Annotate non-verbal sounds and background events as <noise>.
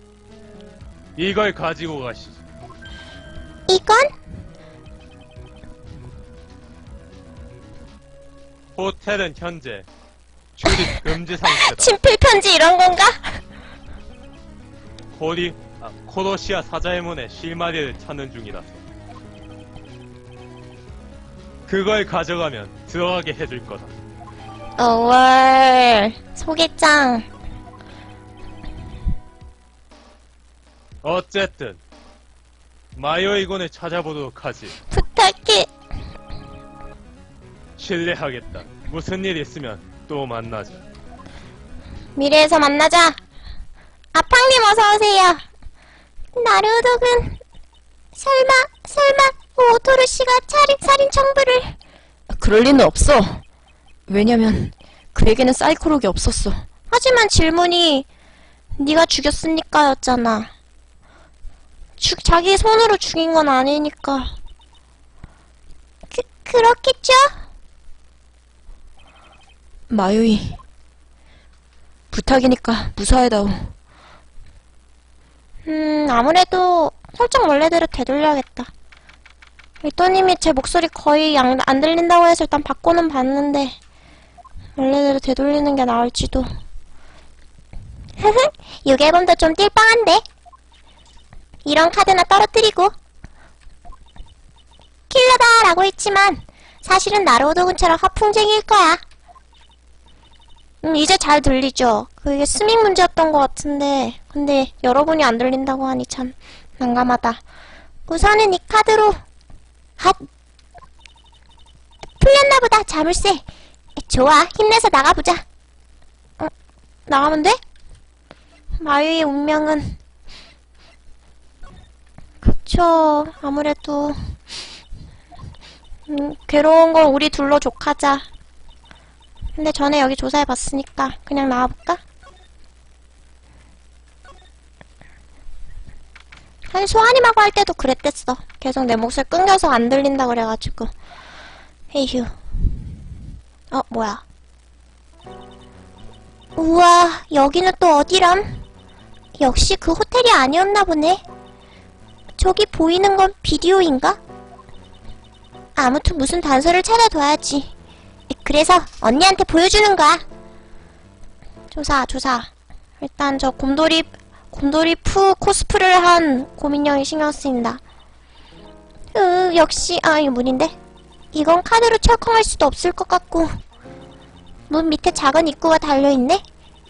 이걸 가지고 가시지. 이건? 호텔은 현재 출입 금지 상태다. 친필 편지 이런 건가? 코리, 아, 코로시아 사자의문의 실마리를 찾는 중이라서. 그걸 가져가면 들어가게 해줄 거다. 어월, 소개장. 어쨌든 마요이곤을 찾아보도록 하지. 부탁해. 신뢰하겠다. 무슨 일 있으면 또 만나자. 미래에서 만나자. 아팡님 어서오세요. 나루독은, 설마, 설마, 오토르 씨가 살인, 살인 청부를. 그럴 리는 없어. 왜냐면 그에게는 사이코록이 없었어. 하지만 질문이, 네가 죽였습니까? 였잖아. 죽, 자기 손으로 죽인 건 아니니까. 그, 그렇겠죠? 마요이. 부탁이니까 무사해다오. 음, 아무래도 설정 원래대로 되돌려야겠다. 일도님이 제 목소리 거의 양- 안 들린다고 해서 일단 바꿔는 봤는데 원래대로 되돌리는 게 나을지도. 흐흐, <laughs> 유괴범도 좀 띨빵한데? 이런 카드나 떨어뜨리고 킬러다 라고 했지만 사실은 나로도 군처럼 허풍쟁이일 거야. 음, 이제 잘 들리죠? 그게 스밍 문제였던 것 같은데, 근데 여러분이 안 들린다고 하니 참 난감하다. 우선은 이 카드로, 핫! 풀렸나보다, 자물쇠. 좋아, 힘내서 나가보자. 어, 나가면 돼? 마유의 운명은, 그쵸, 아무래도, 음, 괴로운 건 우리 둘로 족하자. 근데 전에 여기 조사해봤으니까 그냥 나와볼까? 사실 소아님하고 할 때도 그랬댔어. 계속 내 목소리 끊겨서 안 들린다 그래가지고. 에휴. 어, 뭐야. 우와, 여기는 또 어디람? 역시 그 호텔이 아니었나 보네. 저기 보이는 건 비디오인가? 아무튼 무슨 단서를 찾아둬야지. 그래서 언니한테 보여주는 거야. 조사, 조사. 일단 저 곰돌이, 곰돌이 푸 코스프레를 한 고민형이 신경 쓰인다. 으, 역시, 아, 이거 문인데? 이건 카드로 철컹할 수도 없을 것 같고. 문 밑에 작은 입구가 달려있네?